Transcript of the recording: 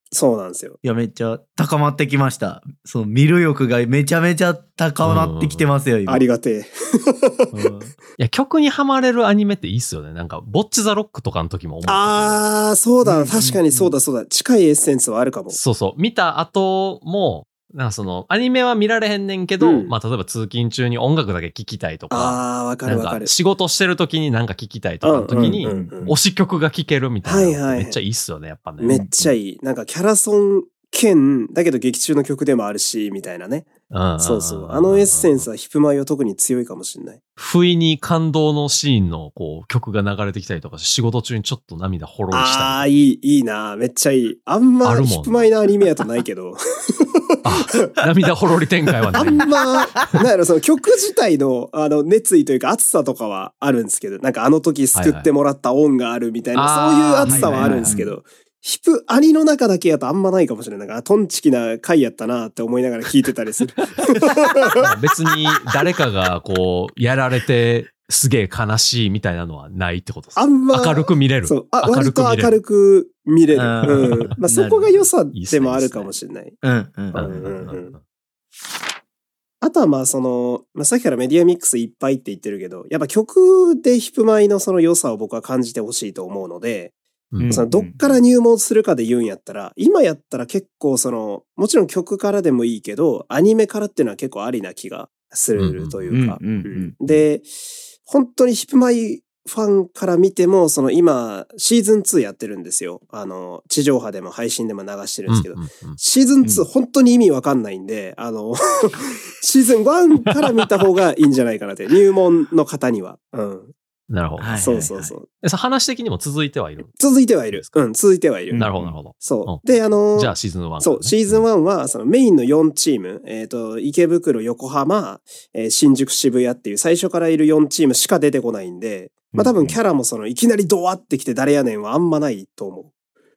そうなんですよ。いや、めっちゃ高まってきました。その見る欲がめちゃめちゃ高まってきてますよ、今。ありがてえ。うんいや、曲にハマれるアニメっていいっすよね。なんか、ボッチザロックとかの時も思ったけどあー、そううんだ。うん確かにそうだそうだ。近いエッセンスはあるかも。そうそう。見た後も、なんかその、アニメは見られへんねんけど、うんまあ、例えば通勤中に音楽だけ聴きたいとか、あー、わかなるんわかかる。仕事してる時になんか聴きたいとかの時に、うんうんうん推し曲が聴けるみたいなのってはいはいめっちゃいいっすよね、やっぱね。めっちゃいい。なんかキャラソン兼、だけど劇中の曲でもあるし、みたいなね。うんんそうそう。あのエッセンスはヒプマイは特に強いかもしれない。不意に感動のシーンのこう曲が流れてきたりとかして仕事中にちょっと涙ほろりしたああー、いい、いいな。めっちゃいい。あんあまるもんヒップマイなアニメやとないけ ど、り涙ほろり展開はあねんま、なんやろ、その曲自体の、あの、熱意というか熱さとかはあるんですけど、なんかあの時救ってもらった恩があるみたいな、はいはそいういう熱さはあるんですけど、ヒップアニの中だけやとあんまないかもしれない。なんか、トンチキな回やったなって思いながら聞いてたり する。別に誰かがこうやられてすげえ悲しいみたいなのはないってことですあんま、明るく見れるそう。あ、明割るくと見れる明るく見れる。あーうん。まあ、そこが良さいいっですねもあるかもしれない。うんうん。ううんんうんうんうんあとはまあその、まあ、さっきからメディアミックスいっぱいって言ってるけど、やっぱ曲でヒップマイのその良さを僕は感じてほしいと思うので、うんうんそのどっから入門するかで言うんやったら、今やったら結構その、もちろん曲からでもいいけど、アニメからっていうのは結構ありな気がするというか。うんうんうんうんで、本当にヒップマイファンから見ても、その今、シーズン2やってるんですよ。あの、地上波でも配信でも流してるんですけど、うんうんうんシーズン2、うん本当に意味わかんないんで、あの、 シーズン1から見た方がいいんじゃないかなって、入門の方には。うん。なるほど。はいそうそうそう。えさ話的にも続いてはいる。続いてはいる。うん、続いてはいる。うんなるほど、なるほど。そう。で、あの、じゃあシーズン1、そう、シーズン。1は、そのメインの4チーム、えっ、と、池袋、横浜、えー新宿、渋谷っていう最初からいる4チームしか出てこないんで、まあ多分キャラもその、いきなりドワってきて誰やねんはあんまないと思